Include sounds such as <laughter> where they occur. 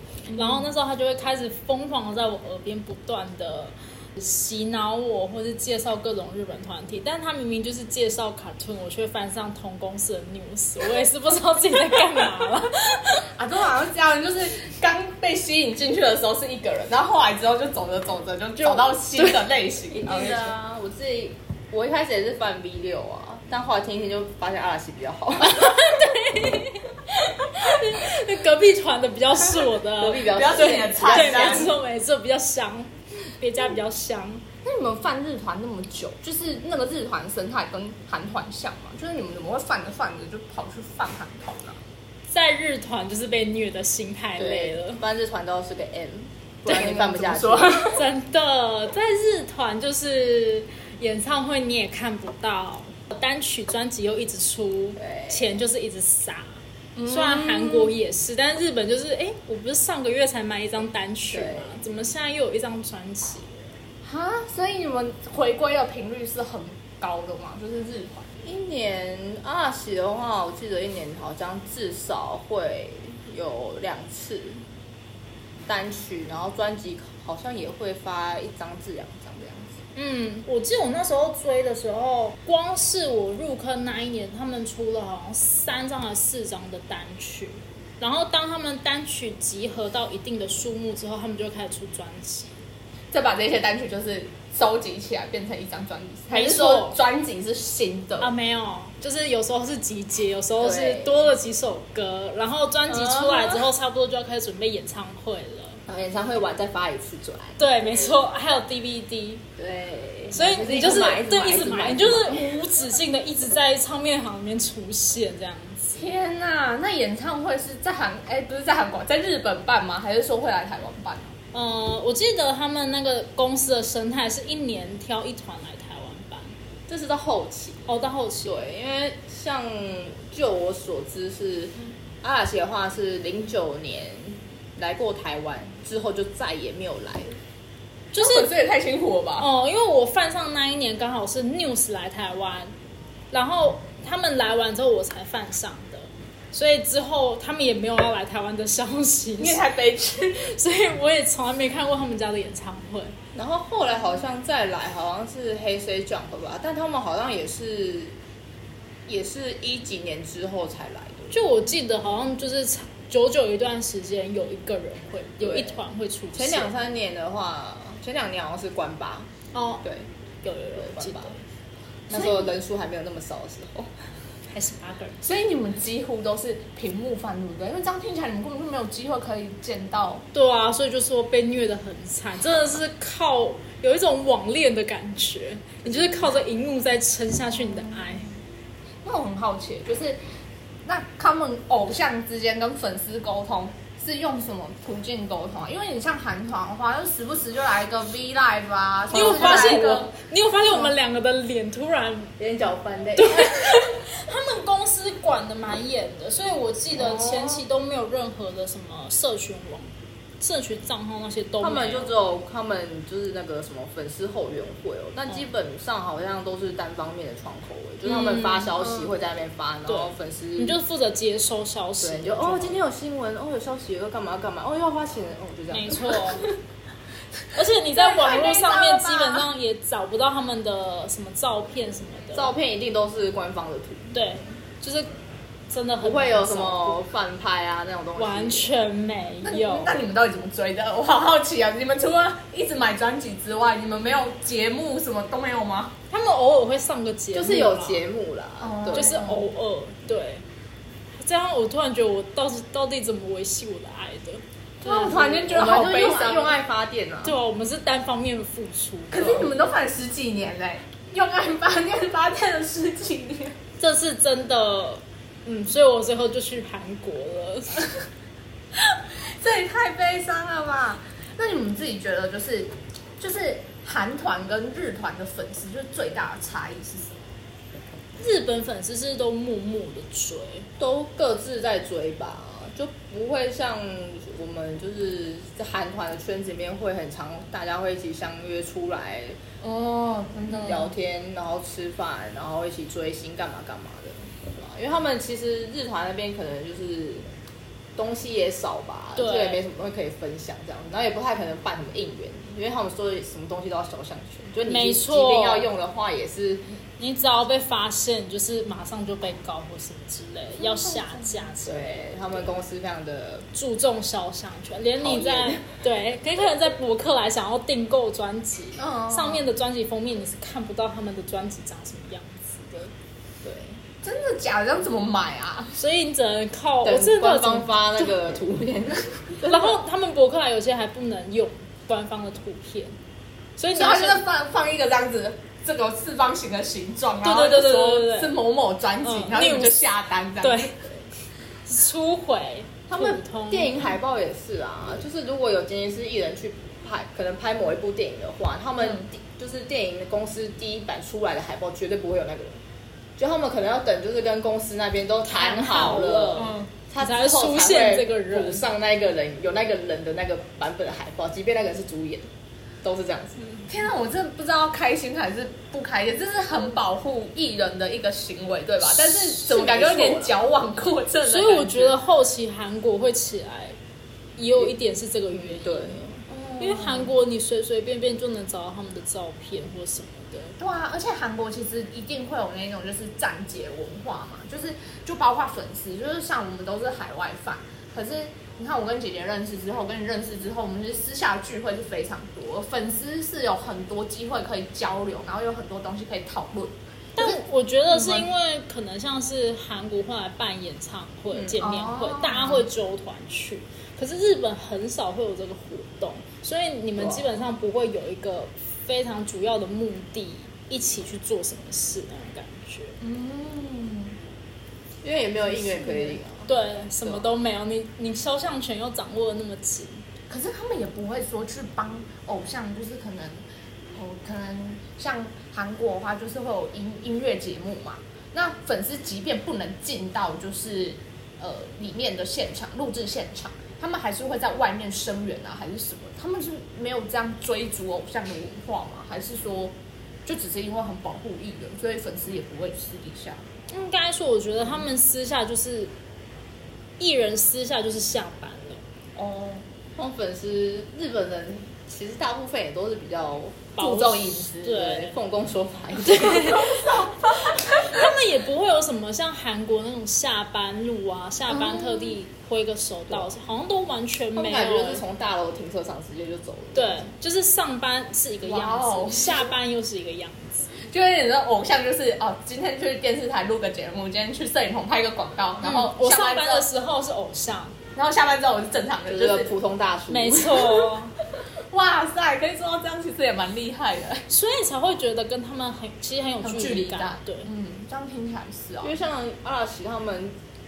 然后那时候他就会开始疯狂的在我耳边不断的洗脑我，或是介绍各种日本团体，但他明明就是介绍 cartoon，我却翻上同公司的 news，我也是不知道自己在干嘛了。啊，都好像是这样，就是刚被吸引进去的时候是一个人，然后后来之后就走着走着就找到新的类型。然后就啊，我自己我一开始也是犯 V 六啊，但后来听一听就发现阿拉西比较 <laughs> 好，哦那 <laughs> 隔壁团的比较是我 <laughs> <laughs> 的，隔壁比较不要顺是你的菜对，这样没错没错，比较香，别家比较香。那你们犯日团那么久，就是那个日团生态跟韩团像吗？就是你们怎么会犯着犯着就跑去犯韩团啊呢、在日团就是被虐的心太 <laughs> 累了。不然这团都是个 M，不然你犯不下去怎。么说 <laughs> 真的，在日团就是演唱会你也看不到，单曲专辑又一直出，对钱就是一直撒。虽然韩国也是，但日本就是，哎、我不是上个月才买一张单曲吗？对怎么现在又有一张专辑？哈，所以你们回归的频率是很高的嘛？就是日团。一年二喜的话，我记得一年好像至少会有两次单曲，然后专辑好像也会发一张至两张这样子。嗯，我记得我那时候追的时候，光是我入坑那一年，他们出了好像三张还是四张的单曲，然后当他们单曲集合到一定的数目之后，他们就会开始出专辑。再把这些单曲就是收集起来，变成一张专辑，还没错是说专辑是新的？啊，没有，就是有时候是集结，有时候是对多了几首歌，然后专辑出来之后，差不多就要开始准备演唱会 <laughs> 了。然后演唱会完再发一次转，对，没错，还有 DVD，对，所以你就是买对一直买，你就是无止境的一直在唱片行里面出现这样子。天呐、那演唱会是在韩哎、不是在韩国，在日本办吗？还是说会来台湾办？呃，我记得他们那个公司的生态是一年挑一团来台湾办，这是到后期。哦，到后期对，因为像就我所知是阿拉西的话是零九年来过台湾之后就再也没有来了。就是这也太辛苦了吧？哦，因为我犯上那一年刚好是 News 来台湾，然后他们来完之后我才犯上的，所以之后他们也没有要来台湾的消息，你也太悲剧。 <laughs> 所以我也从来没看过他们家的演唱会。然后后来好像再来好像是黑 C Jump 吧，但他们好像也是也是一几年之后才来的。就我记得好像就是久久一段时间有一个人会有一团会出现，前两三年的话，前两年好像是关八，哦，对，有有有我记得关八，那时候人数还没有那么少的时候。还是八个人。 <laughs> 所以你们几乎都是屏幕饭，对不对？因为这样听起来你们根本就没有机会可以见到。对啊，所以就说被虐的很惨，真的是靠有一种网恋的感觉，你就是靠着荧幕在撑下去你的爱。那我很好奇，就是那他们偶像之间跟粉丝沟通是用什么途径沟通啊？因为你像韩团的话，就时不时就来一个 V Live 啊，你有发现时不时就来一个我？你有发现我们两个的脸突然？眼角翻 <laughs> 泪。他们公司管的蛮严的，所以我记哦得前期都没有任何的什么社群网、社群账号那些都没有。他们就只有他们就是那个什么粉丝后援会哦，嗯但基本上好像都是单方面的窗口味，就是他们发消息会在那边发，然后对粉丝你就是负责接收消息，对你就哦今天有新闻哦有消息要干嘛干嘛哦又要花钱哦就这样，<laughs> 没错。而且你在网络上面基本上也找不到他们的什么照片什么的，照片一定都是官方的图，对，就是真的很不会有难什找，么饭拍啊那种东西，完全没那有。那你们到底怎么追的？我好好奇啊！你们除了一直买专辑之外，你们没有节目什么都没有吗？他们偶尔会上个节就目啦，是有节目啦，哦对，就是偶尔对。这样我突然觉得我到底到底怎么维系我的爱的？那啊我突然间觉我得好们就悲用伤用。爱发电啊，对啊，我们是单方面的付出，可是你们都反十几年嘞、 <laughs> 用爱发电发电了十几年，这是真的。嗯，所以我最后就去韩 <laughs> 国了。这也太悲伤了吧？那你们自己觉得就是就是韩团跟日团的粉丝就是最大的差异是什么？日本粉丝是都默默的追，都各自在追吧，就不会像我们就是在韩团的圈子里面会很常大家会一起相约出来哦，真的聊天，然后吃饭，然后一起追星干嘛干嘛的，对吧？因为他们其实日团那边可能就是东西也少吧，对所以也没什么东西可以分享这样，然后也不太可能办什么应援，因为他们说什么东西都要小项圈，就你没即错便要用的话也是你只要被发现，就是马上就被告或什么之类的，要下架之类的。对他们公司非常的注重肖像权，连你讨在厌对，可以可能在博客来想要订购专辑，嗯上面的专辑封面你是看不到他们的专辑长什么样子的，对，真的假的？这样怎么买 <laughs> 啊？所以你只能靠我等真的不知道官怎方么发那个图片。 <laughs> 然后他们博客来有些还不能用官方的图片，所以你然要后就先是放放一个这样子，这个四方形的形状，然后对对对就说对对对是某某专辑嗯，然后你们就 news 下单这样。对，初回他们普通电影海报也是啊，就是如果有剪辑师艺人去拍，可能拍某一部电影的话，他们嗯第就是电影公司第一版出来的海报绝对不会有那个人，就他们可能要等，就是跟公司那边都谈好谈好了嗯了。他才会之后出才现会这个人补上那个人有那个人的那个版本的海报，即便那个人是主演，都是这样子。嗯天啊，我真的不知道开心还是不开心，这是很保护艺人的一个行为，对吧？但是怎么感觉有点矫枉过正的所以我感觉得后期韩国会起来，也有一点是这个原因。对，因为韩国你随随便便就能找到他们的照片或什么的。对啊，而且韩国其实一定会有那种就是站姐文化嘛，就是就包括粉丝，就是像我们都是海外饭，可是你看我跟姐姐认识之后，跟你认识之后，我们是私下聚会是非常多，粉丝是有很多机会可以交流，然后有很多东西可以讨论。但我觉得是因为可能像是韩国后来办演唱会、见面会，哦大家会揪团去，可是日本很少会有这个活动，所以你们对啊基本上不会有一个非常主要的目的一起去做什么事那种感觉。嗯，因为也没有应援可以领啊。对，什么都没有，你你肖像权又掌握的那么紧，可是他们也不会说去帮偶像，就是可能，哦，可能像韩国的话，就是会有音音乐节目嘛。那粉丝即便不能进到就是呃里面的现场录制现场，他们还是会在外面声援啊，还是什么？他们是没有这样追逐偶像的文化吗？还是说就只是因为很保护艺人，所以粉丝也不会私底下？应该说，我觉得他们私下就是艺人私下就是下班了，哦，那种粉丝，日本人其实大部分也都是比较保注重隐私，对奉公守法一 <laughs> 点。他们也不会有什么像韩国那种下班路啊，下班特地挥个手到，好像都完全他们没有感觉欸。就是从大楼停车场直接就走了。对，就是上班是一个样哇哦子，下班又是一个样子。就有点像偶像，就是哦，今天去电视台录个节目，今天去摄影棚拍个广告，然后嗯我下班上班之后的时候是偶像，然后下班之后我是正常的，就就是个是普通大叔，没错，哇塞，可以做到这样，其实也蛮厉害的。所以才会觉得跟他们很其实很有有距距离感。感对，嗯，这样听起来是哦 <laughs> 因。为像阿拉奇他们